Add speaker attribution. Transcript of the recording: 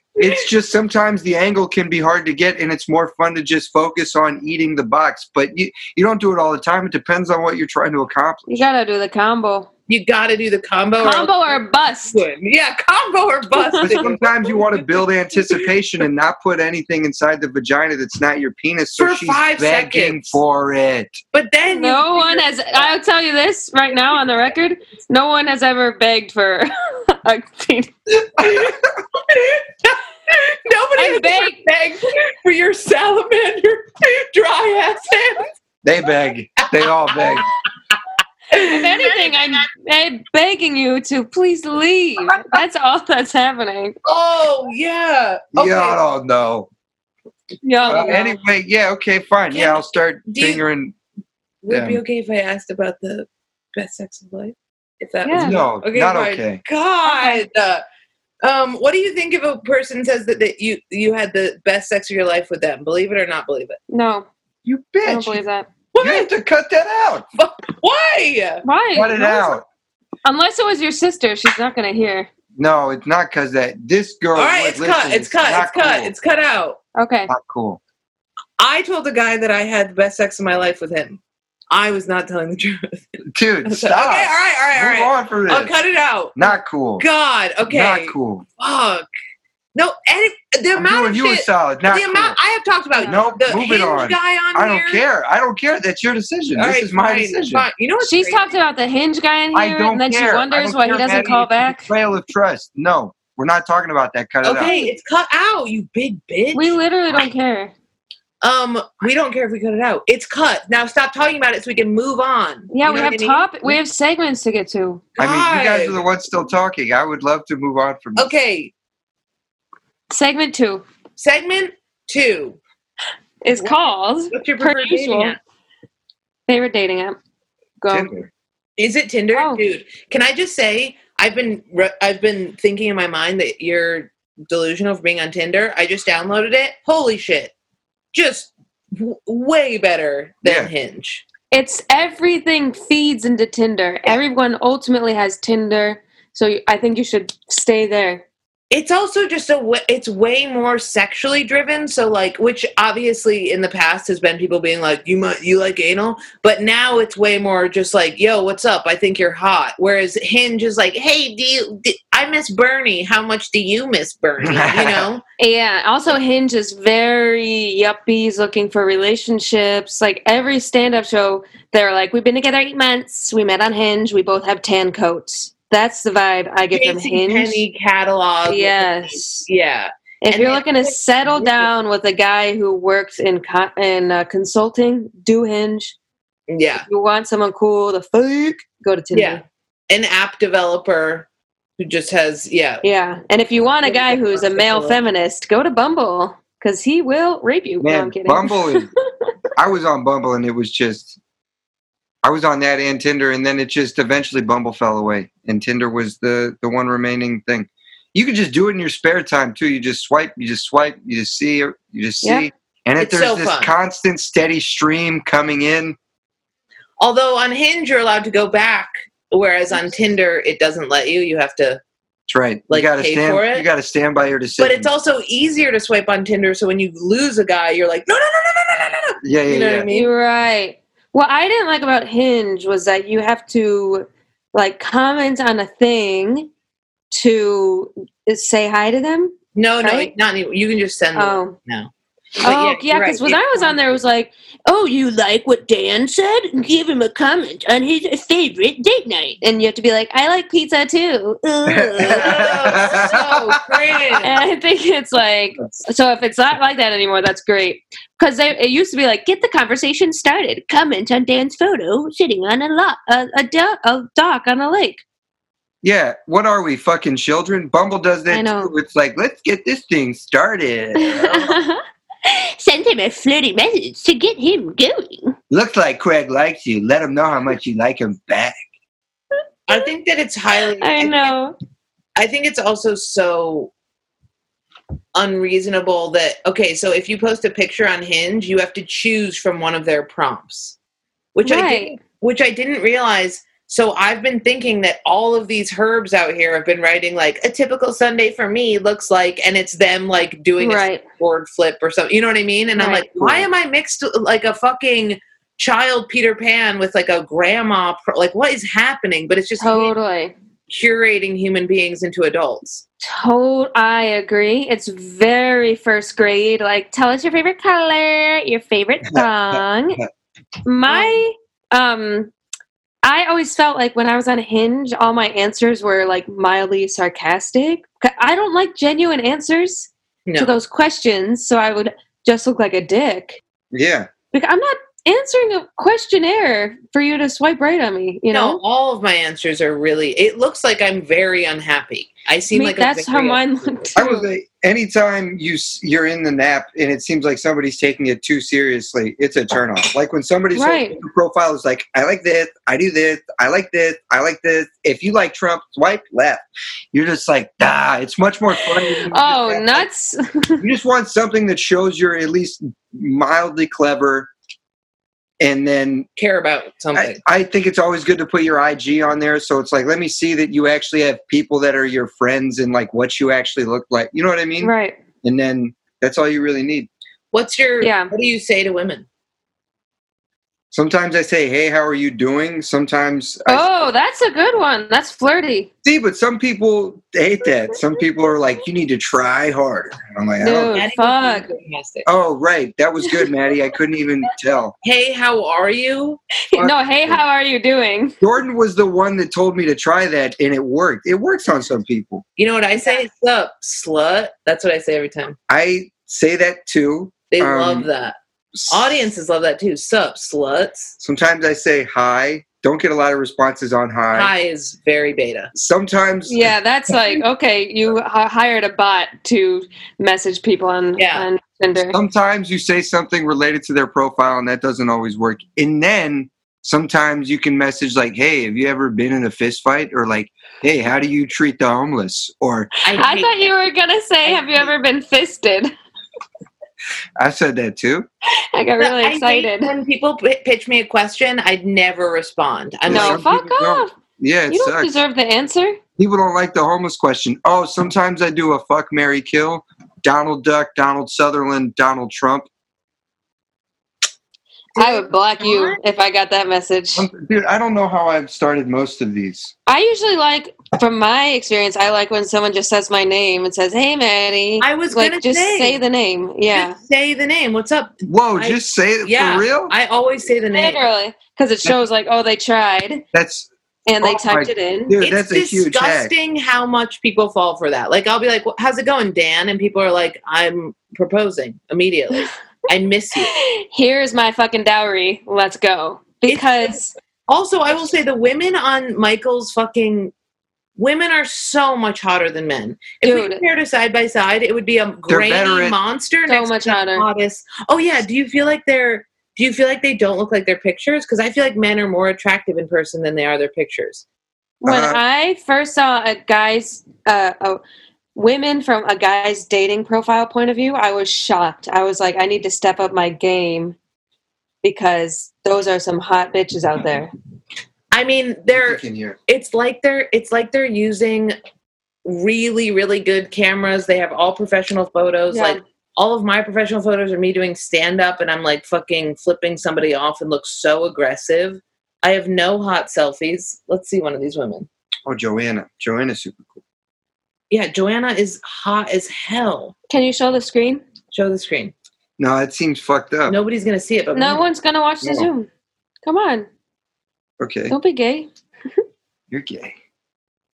Speaker 1: It's just sometimes the angle can be hard to get, and it's more fun to just focus on eating the box. But you you don't do it all the time. It depends on what you're trying to accomplish.
Speaker 2: You got to do the combo.
Speaker 3: you got to do the combo.
Speaker 1: Oh,
Speaker 3: or-
Speaker 2: Combo or bust.
Speaker 3: yeah, combo or
Speaker 1: But
Speaker 3: bust. dude.
Speaker 1: sometimes you want to build anticipation and not put anything inside the vagina that's not your penis. So
Speaker 3: For
Speaker 1: she's
Speaker 3: five
Speaker 1: begging
Speaker 3: seconds.
Speaker 1: for it.
Speaker 3: but then
Speaker 2: No
Speaker 3: you,
Speaker 2: one has, I'll tell you this right now on the record, no one has ever begged for a teen-
Speaker 3: nobody
Speaker 2: I
Speaker 3: has ever
Speaker 2: beg.
Speaker 3: begged for your salamander dry ass hands.
Speaker 1: They beg. They all beg.
Speaker 2: If anything, I'm, I'm begging you to please leave. That's all that's happening.
Speaker 3: Oh yeah. Okay.
Speaker 1: Yeah, I don't know.
Speaker 2: Yo,
Speaker 1: Uh, anyway, yeah, okay, fine. Yeah, I'll start
Speaker 3: Do you-
Speaker 1: fingering.
Speaker 3: Would it be
Speaker 1: Yeah.
Speaker 3: okay if I asked about the best sex of life? If that
Speaker 2: Yeah.
Speaker 3: was
Speaker 1: No,
Speaker 3: okay,
Speaker 1: not
Speaker 3: fine.
Speaker 1: okay.
Speaker 3: God. Um, what do you think if a person says that, that you you had the best sex of your life with them? Believe it or not believe it.
Speaker 2: no,
Speaker 1: You
Speaker 2: I don't
Speaker 1: bitch.
Speaker 2: believe that.
Speaker 1: You have to cut that out.
Speaker 3: Why?
Speaker 2: Why?
Speaker 1: Cut it
Speaker 2: Unless-
Speaker 1: out.
Speaker 2: Unless it was your sister, she's not gonna hear.
Speaker 1: No, it's not because that this girl.
Speaker 3: All right,
Speaker 1: was
Speaker 3: it's cut.
Speaker 1: listening.
Speaker 3: It's cut.
Speaker 1: not
Speaker 3: It's cut.
Speaker 1: cool.
Speaker 3: It's cut out.
Speaker 2: Okay.
Speaker 1: not cool.
Speaker 3: I told the guy that I had the best sex of my life with him. I was not telling the truth.
Speaker 1: Dude,
Speaker 3: okay, all
Speaker 1: stop.
Speaker 3: right, all right, all
Speaker 1: Move
Speaker 3: right.
Speaker 1: on for this.
Speaker 3: I'll cut it out.
Speaker 1: Not cool.
Speaker 3: God, okay.
Speaker 1: Not cool.
Speaker 3: Fuck. No, edit the
Speaker 1: I'm
Speaker 3: amount
Speaker 1: doing
Speaker 3: of
Speaker 1: you a
Speaker 3: shit.
Speaker 1: solid.
Speaker 3: The
Speaker 1: Not cool.
Speaker 3: amount I have talked about.
Speaker 1: Nope,
Speaker 3: the
Speaker 1: move it
Speaker 3: Hinge
Speaker 1: on.
Speaker 3: guy on
Speaker 1: I don't
Speaker 3: here.
Speaker 1: care. I don't care. That's your decision.
Speaker 3: All
Speaker 1: this
Speaker 3: right,
Speaker 1: is my
Speaker 3: fine,
Speaker 1: decision.
Speaker 3: fine. You know what?
Speaker 2: She's talked about the hinge guy in
Speaker 1: I
Speaker 2: here,
Speaker 1: don't
Speaker 2: and then
Speaker 1: care.
Speaker 2: she
Speaker 1: I
Speaker 2: wonders
Speaker 1: don't
Speaker 2: why he
Speaker 1: care,
Speaker 2: doesn't
Speaker 1: Maddie.
Speaker 2: call
Speaker 1: It's a
Speaker 2: back.
Speaker 1: Betrayal of trust. No, we're not talking about that. Cut it out.
Speaker 3: Okay, it's cut out, you big bitch.
Speaker 2: We literally don't care.
Speaker 3: um, we don't care if we cut it out. It's cut. Now stop talking about it so we can move on. You
Speaker 2: Yeah, we
Speaker 3: know
Speaker 2: have
Speaker 3: what I mean?
Speaker 2: top. We have segments to get to.
Speaker 1: I mean, you guys
Speaker 3: God.
Speaker 1: are the ones still talking. I would love to move on from this.
Speaker 3: Okay,
Speaker 2: Segment two
Speaker 3: segment two.
Speaker 2: is
Speaker 3: What?
Speaker 2: called
Speaker 3: What's your
Speaker 2: Per
Speaker 3: preferred dating
Speaker 2: usual.
Speaker 3: app?
Speaker 2: favorite dating app. Go.
Speaker 1: Tinder.
Speaker 3: Is it Tinder,
Speaker 2: Oh.
Speaker 3: dude? Can I just say I've been re- I've been thinking in my mind that you're delusional for being on Tinder. I just downloaded it. Holy shit! Just w- way better than
Speaker 1: Yeah.
Speaker 3: Hinge.
Speaker 2: It's everything feeds into Tinder. Everyone ultimately has Tinder, so you- I think you should stay there.
Speaker 3: It's also just a w- it's way more sexually driven. So like, which obviously in the past has been people being like, you might you like anal, but now it's way more just like, yo, what's up? I think you're hot. Whereas Hinge is like, hey, do you? d I I miss Bernie. How much do you miss Bernie? You know.
Speaker 2: Yeah. Also, Hinge is very yuppies looking for relationships. Like every stand-up show, they're like, "We've been together eight months. We met on Hinge. We both have tan coats." That's the vibe I get from Hinge.
Speaker 3: JCPenney catalog.
Speaker 2: Yes.
Speaker 3: Yeah.
Speaker 2: If
Speaker 3: And
Speaker 2: you're
Speaker 3: they-
Speaker 2: looking to settle down with a guy who works in co- in uh, consulting, do Hinge.
Speaker 3: Yeah.
Speaker 2: If you want someone cool to fuck, go to Tinder.
Speaker 3: Yeah. An app developer who just has, yeah.
Speaker 2: Yeah, and if you want a guy who's a male feminist, go to Bumble because he will rape you. no, I'm
Speaker 1: Man,
Speaker 2: kidding.
Speaker 1: Bumble is. I was on Bumble and it was just. I was on that and Tinder, and then it just eventually Bumble fell away, and Tinder was the the one remaining thing. You could just do it in your spare time too. You just swipe, you just swipe, you just see, you just see,
Speaker 2: Yeah.
Speaker 1: and if
Speaker 3: It's
Speaker 1: there's
Speaker 3: so
Speaker 1: this
Speaker 3: fun.
Speaker 1: constant, steady stream coming in,
Speaker 3: Although on Hinge, you're allowed to go back, whereas on Tinder, it doesn't let you. You have to.
Speaker 1: that's right.
Speaker 3: Like,
Speaker 1: you gotta
Speaker 3: pay
Speaker 1: stand.
Speaker 3: for it?
Speaker 1: You gotta stand by your decision.
Speaker 3: But it's also easier to swipe on Tinder. So when you lose a guy, you're like, no, no, no, no, no, no, no, no.
Speaker 1: yeah, yeah,
Speaker 3: You know
Speaker 1: yeah.
Speaker 3: what I mean?
Speaker 2: You're right. What I didn't like about Hinge was that you have to like comment on a thing to say hi to them.
Speaker 3: No, no,
Speaker 2: Right?
Speaker 3: not even. You can just send them.
Speaker 2: Oh.
Speaker 3: No.
Speaker 2: Oh yeah, because when I was on there, it was like, "Oh, you like what Dan said? Give him a comment on his favorite date night." And you have to be like, "I like pizza too." Ugh.
Speaker 3: so cringe.
Speaker 2: and I think it's like so if it's not like that anymore, that's great because it used to be like get the conversation started, comment on Dan's photo sitting on a lot a, a, do- a dock on a lake.
Speaker 1: Yeah, what are we fucking children? Bumble does that
Speaker 2: I know.
Speaker 1: too. It's like let's get this thing started.
Speaker 2: Send him a flirty message to get him going.
Speaker 1: Looks like Craig likes you. Let him know how much you like him back.
Speaker 3: I think that it's highly.
Speaker 2: I know.
Speaker 3: I think it's also so unreasonable that okay, so if you post a picture on Hinge, you have to choose from one of their prompts, which I
Speaker 2: right.
Speaker 3: didn't, which I didn't realize. So I've been thinking that all of these herbs out here have been writing like a typical Sunday for me looks like, and it's them like doing a
Speaker 2: right.
Speaker 3: board flip or something. You know what I mean? And I'm
Speaker 2: Right.
Speaker 3: like, why am I mixed like a fucking child Peter Pan with like a grandma? Pro- like, what is happening? But it's just
Speaker 2: Totally.
Speaker 3: curating human beings into adults.
Speaker 2: Total, I agree. It's very first grade. Like, tell us your favorite color, your favorite song.
Speaker 3: Um,
Speaker 2: My, um, I always felt like when I was on Hinge, all my answers were like mildly sarcastic. 'Cause I don't like genuine answers
Speaker 3: No.
Speaker 2: to those questions, so I would just look like a dick.
Speaker 1: Yeah.
Speaker 2: Because I'm not answering a questionnaire for you to swipe right on me. You
Speaker 3: no,
Speaker 2: know,
Speaker 3: all of my answers are really. It looks like I'm very unhappy. I
Speaker 2: I
Speaker 3: seem
Speaker 2: mean,
Speaker 3: like a
Speaker 2: that's how
Speaker 3: very-
Speaker 2: mine looked.
Speaker 1: I would say anytime you s- you're in the nap and it seems like somebody's taking it too seriously, it's a turnoff. Like when somebody's whole
Speaker 2: Right.
Speaker 1: profile is like, I like this, I do this, I like this, I like this. If you like Trump, swipe left. You're just like, ah, it's much more fun. when you just
Speaker 2: Oh,
Speaker 1: have, like,
Speaker 2: nuts.
Speaker 1: you just want something that shows you're at least mildly clever and then
Speaker 3: care about
Speaker 1: I,
Speaker 3: something.
Speaker 1: I think it's always good to put your IG on there. So it's like, let me see that you actually have people that are your friends and like what you actually look like. You know what I mean?
Speaker 2: right.
Speaker 1: And then that's all you really need.
Speaker 3: What's your?
Speaker 2: Yeah.
Speaker 3: What do you say to women?
Speaker 1: Sometimes I say, "Hey, how are you doing?" Sometimes I
Speaker 2: Oh, that's a good one. That's flirty.
Speaker 1: see, but some people hate that. Some people are like, "You need to try harder." And I'm like, I don't,
Speaker 2: Dude,
Speaker 3: Maddie was
Speaker 2: Oh, fuck.
Speaker 3: doing good message.
Speaker 1: "Oh, right, that was good, Maddie. I couldn't even tell."
Speaker 3: Hey, how are you?
Speaker 2: No, hey, how are you doing?
Speaker 1: Jordan was the one that told me to try that, and it worked. It works on some people.
Speaker 3: You know what I say? Sup, slut. That's what I say every time.
Speaker 1: I say that too.
Speaker 3: They
Speaker 1: Um,
Speaker 3: love that. Audiences love that too. Sup, sluts.
Speaker 1: Sometimes I say hi. Don't get a lot of responses on hi.
Speaker 3: Hi is very beta.
Speaker 1: Sometimes,
Speaker 2: Yeah, that's like okay. You h- hired a bot to message people on
Speaker 3: Yeah.
Speaker 2: on Tinder.
Speaker 1: sometimes you say something related to their profile, and that doesn't always work. And then sometimes you can message like, "Hey, have you ever been in a fist fight?" Or like, "Hey, how do you treat the homeless?" Or
Speaker 2: I
Speaker 3: hate
Speaker 2: thought you were gonna say,
Speaker 3: I
Speaker 2: "Have you
Speaker 3: hate-
Speaker 2: ever been fisted?"
Speaker 1: I said that too.
Speaker 2: I got
Speaker 3: No, I
Speaker 2: really
Speaker 3: hate
Speaker 2: excited.
Speaker 3: When people p- pitch me a question, I'd never respond. I'm
Speaker 1: No.
Speaker 2: No,
Speaker 3: like,
Speaker 1: some
Speaker 2: fuck
Speaker 1: people don't.
Speaker 2: off.
Speaker 1: Yeah, it
Speaker 2: You don't
Speaker 1: sucks.
Speaker 2: deserve the answer.
Speaker 1: People don't like the homeless question. Oh, sometimes I do a fuck Mary kill. Donald Duck, Donald Sutherland, Donald Trump.
Speaker 2: I would block you if I got that message.
Speaker 1: Um, Dude, I don't know how I've started most of these.
Speaker 2: I usually like, from my experience, I like when someone just says my name and says, "Hey, Maddie."
Speaker 3: I was
Speaker 2: like,
Speaker 3: gonna
Speaker 2: just
Speaker 3: say.
Speaker 2: say the name. Yeah,
Speaker 3: Just say the name. What's up?
Speaker 1: Whoa,
Speaker 3: I-
Speaker 1: just say it
Speaker 3: yeah.
Speaker 1: for real?
Speaker 3: I always say the name.
Speaker 2: literally, because it shows like, oh, they tried
Speaker 1: that's
Speaker 2: and they
Speaker 1: Oh,
Speaker 2: typed
Speaker 1: my-
Speaker 2: it in.
Speaker 1: dude,
Speaker 3: it's
Speaker 1: that's a huge hack.
Speaker 3: disgusting how much people fall for that. Like I'll be like, well, "How's it going, Dan?" And people are like, "I'm proposing immediately. I miss you."
Speaker 2: Here's my fucking dowry. Let's go. Because
Speaker 3: Also, I will say the women on Michael's fucking women are so much hotter than men. If we
Speaker 2: Dude.
Speaker 3: compared a side by side, it would be a
Speaker 1: better
Speaker 3: grainy
Speaker 1: at-
Speaker 3: monster
Speaker 2: so
Speaker 3: next
Speaker 2: much
Speaker 3: to the
Speaker 2: hotter.
Speaker 3: hottest. Oh yeah, do you feel like they're? Do you feel like they don't look like their pictures? Because I feel like men are more attractive in person than they are their pictures.
Speaker 2: when
Speaker 1: Uh-huh.
Speaker 2: I first saw a guy's, uh, a, women from a guy's dating profile point of view, I was shocked. I was like, I need to step up my game because those are some hot bitches out there.
Speaker 3: I mean, they're
Speaker 1: Thinking here.
Speaker 3: it's like they're it's like they're using really really good cameras. They have all professional photos.
Speaker 2: Yeah.
Speaker 3: Like all of my professional photos are me doing stand up, and I'm like fucking flipping somebody off and look so aggressive. I have no hot selfies. Let's see one of these women.
Speaker 1: Oh, Joanna. Joanna's super cool.
Speaker 3: Yeah, Joanna is hot as hell.
Speaker 2: Can you show the screen?
Speaker 3: Show the screen.
Speaker 1: No, that seems fucked up.
Speaker 3: Nobody's gonna see it, but
Speaker 2: No one's gonna watch the
Speaker 1: No.
Speaker 2: Zoom. Come on,
Speaker 1: Okay,
Speaker 2: don't be gay.
Speaker 1: you're gay.